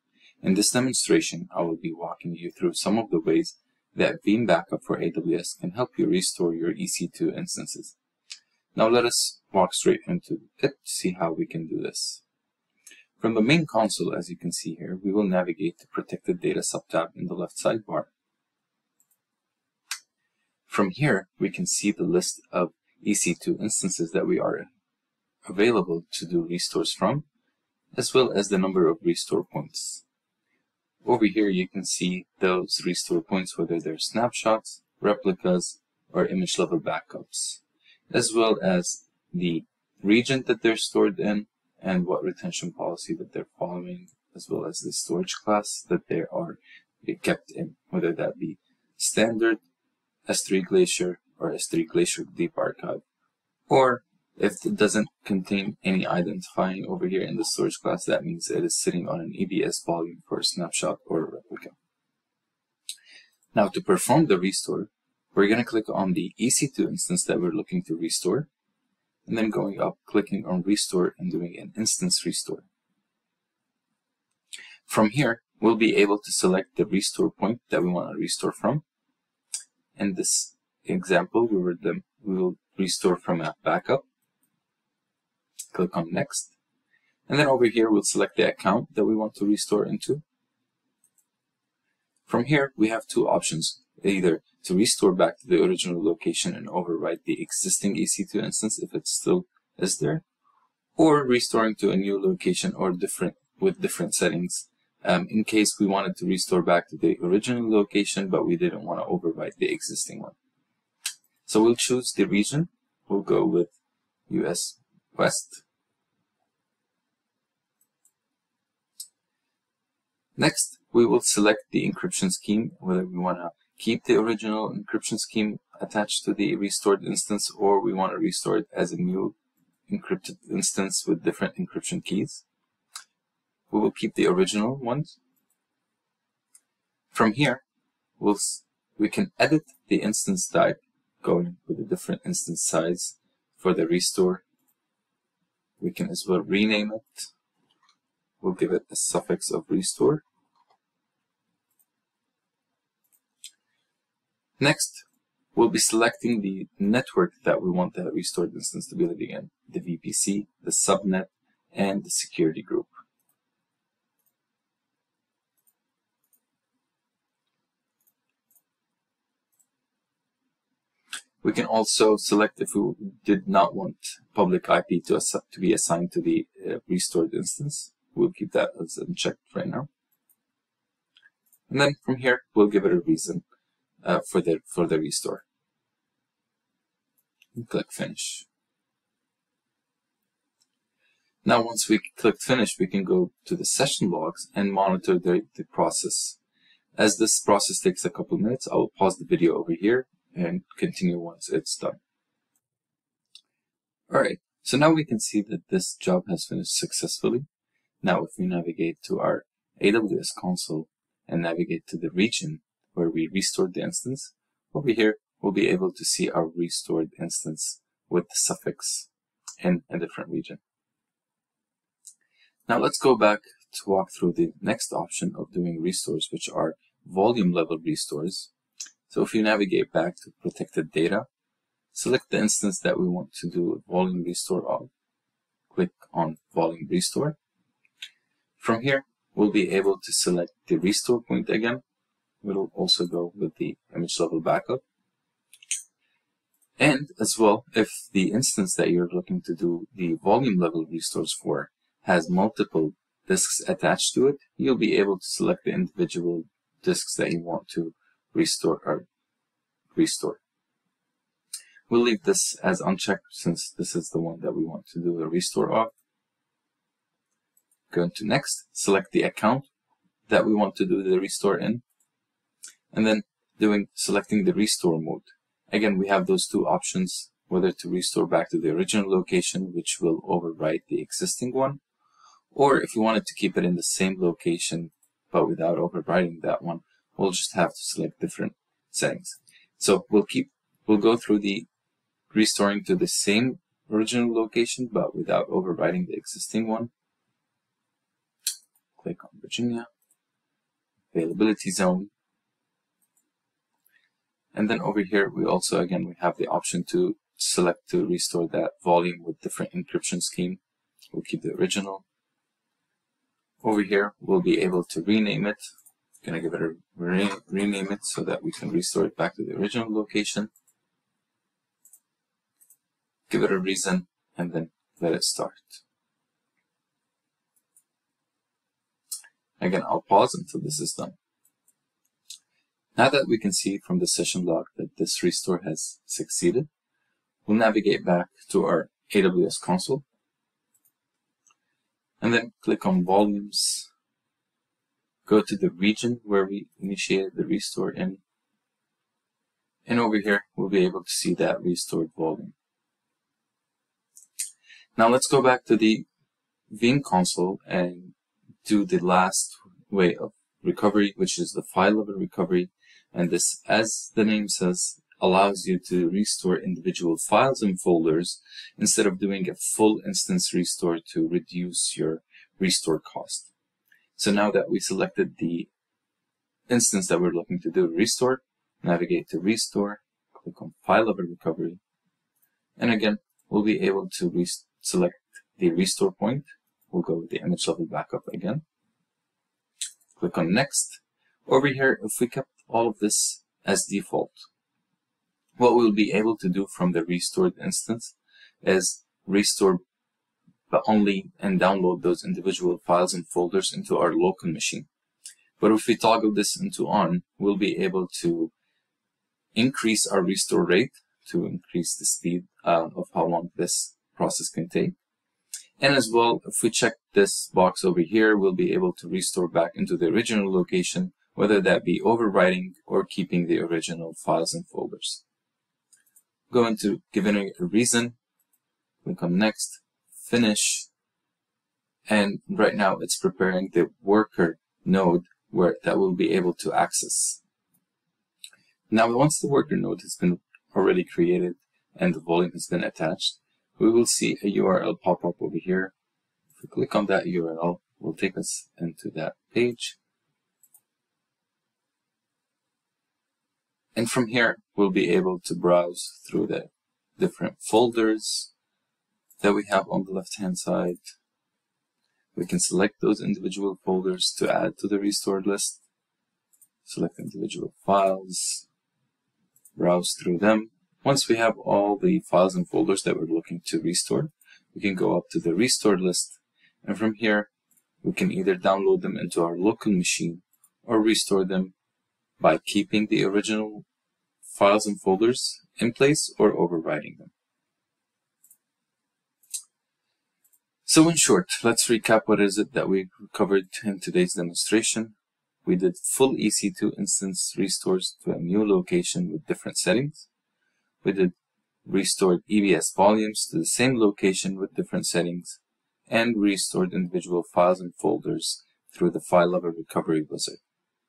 In this demonstration, I will be walking you through some of the ways that Veeam Backup for AWS can help you restore your EC2 instances. Now let us walk straight into it to see how we can do this. From the main console, as you can see here, we will navigate to Protected Data subtab in the left sidebar. From here, we can see the list of EC2 instances that we are available to do restores from, as well as the number of restore points. Over here, you can see those restore points, whether they're snapshots, replicas, or image level backups, as well as the region that they're stored in and what retention policy that they're following, as well as the storage class that they are kept in, whether that be standard, S3 Glacier or S3 Glacier Deep Archive. Or if it doesn't contain any identifying over here in the storage class, that means it is sitting on an EBS volume for a snapshot or a replica. Now to perform the restore, we're going to click on the EC2 instance that we're looking to restore, and then going up, clicking on restore and doing an instance restore. From here, we'll be able to select the restore point that we want to restore from, in this example, we will, then, we will restore from a backup. Click on Next. And then over here, we'll select the account that we want to restore into. From here, we have two options, either to restore back to the original location and overwrite the existing EC2 instance if it still is there, or restoring to a new location or different with different settings um, in case we wanted to restore back to the original location, but we didn't want to overwrite the existing one. So we'll choose the region. We'll go with US West. Next, we will select the encryption scheme, whether we want to keep the original encryption scheme attached to the restored instance or we want to restore it as a new encrypted instance with different encryption keys we will keep the original ones. From here, we'll, we can edit the instance type, going with a different instance size for the restore. We can as well rename it. We'll give it a suffix of restore. Next, we'll be selecting the network that we want the restored instance to be living in, the VPC, the subnet, and the security group. We can also select if we did not want public IP to, to be assigned to the uh, restored instance. We'll keep that as unchecked right now. And then from here, we'll give it a reason uh, for, the, for the restore. And click Finish. Now, once we click Finish, we can go to the session logs and monitor the, the process. As this process takes a couple minutes, I will pause the video over here and continue once it's done. Alright, so now we can see that this job has finished successfully. Now if we navigate to our AWS console and navigate to the region where we restored the instance, over here we'll be able to see our restored instance with the suffix in a different region. Now let's go back to walk through the next option of doing restores, which are volume level restores. So if you navigate back to protected data, select the instance that we want to do a volume restore of. Click on volume restore. From here, we'll be able to select the restore point again. We'll also go with the image level backup. And as well, if the instance that you're looking to do the volume level restores for has multiple disks attached to it, you'll be able to select the individual disks that you want to restore or restore. We'll leave this as unchecked since this is the one that we want to do the restore of. Go into next, select the account that we want to do the restore in, and then doing selecting the restore mode. Again, we have those two options, whether to restore back to the original location, which will overwrite the existing one, or if you wanted to keep it in the same location, but without overwriting that one, we'll just have to select different settings. So we'll keep we'll go through the restoring to the same original location, but without overwriting the existing one. Click on Virginia, availability zone. And then over here, we also, again, we have the option to select to restore that volume with different encryption scheme. We'll keep the original. Over here, we'll be able to rename it. Gonna give it a re rename it so that we can restore it back to the original location. Give it a reason and then let it start. Again, I'll pause until this is done. Now that we can see from the session log that this restore has succeeded, we'll navigate back to our AWS console and then click on volumes go to the region where we initiated the restore in and over here we'll be able to see that restored volume now let's go back to the Veeam console and do the last way of recovery which is the file level recovery and this as the name says allows you to restore individual files and folders instead of doing a full instance restore to reduce your restore cost. So now that we selected the instance that we're looking to do restore, navigate to restore, click on file level recovery, and again, we'll be able to select the restore point. We'll go with the image level backup again. Click on next. Over here, if we kept all of this as default, what we'll be able to do from the restored instance is restore but only and download those individual files and folders into our local machine. But if we toggle this into on, we'll be able to increase our restore rate to increase the speed uh, of how long this process can take. And as well, if we check this box over here, we'll be able to restore back into the original location, whether that be overwriting or keeping the original files and folders go into giving a reason, we come next, finish, and right now it's preparing the worker node where that will be able to access. Now once the worker node has been already created and the volume has been attached, we will see a URL pop up over here. If we click on that URL, it will take us into that page. And from here, we'll be able to browse through the different folders that we have on the left-hand side. We can select those individual folders to add to the restored list. Select individual files, browse through them. Once we have all the files and folders that we're looking to restore, we can go up to the restored list. And from here, we can either download them into our local machine or restore them by keeping the original files and folders in place or overwriting them. So in short, let's recap what is it that we covered in today's demonstration. We did full EC2 instance restores to a new location with different settings. We did restored EBS volumes to the same location with different settings and restored individual files and folders through the file level recovery wizard.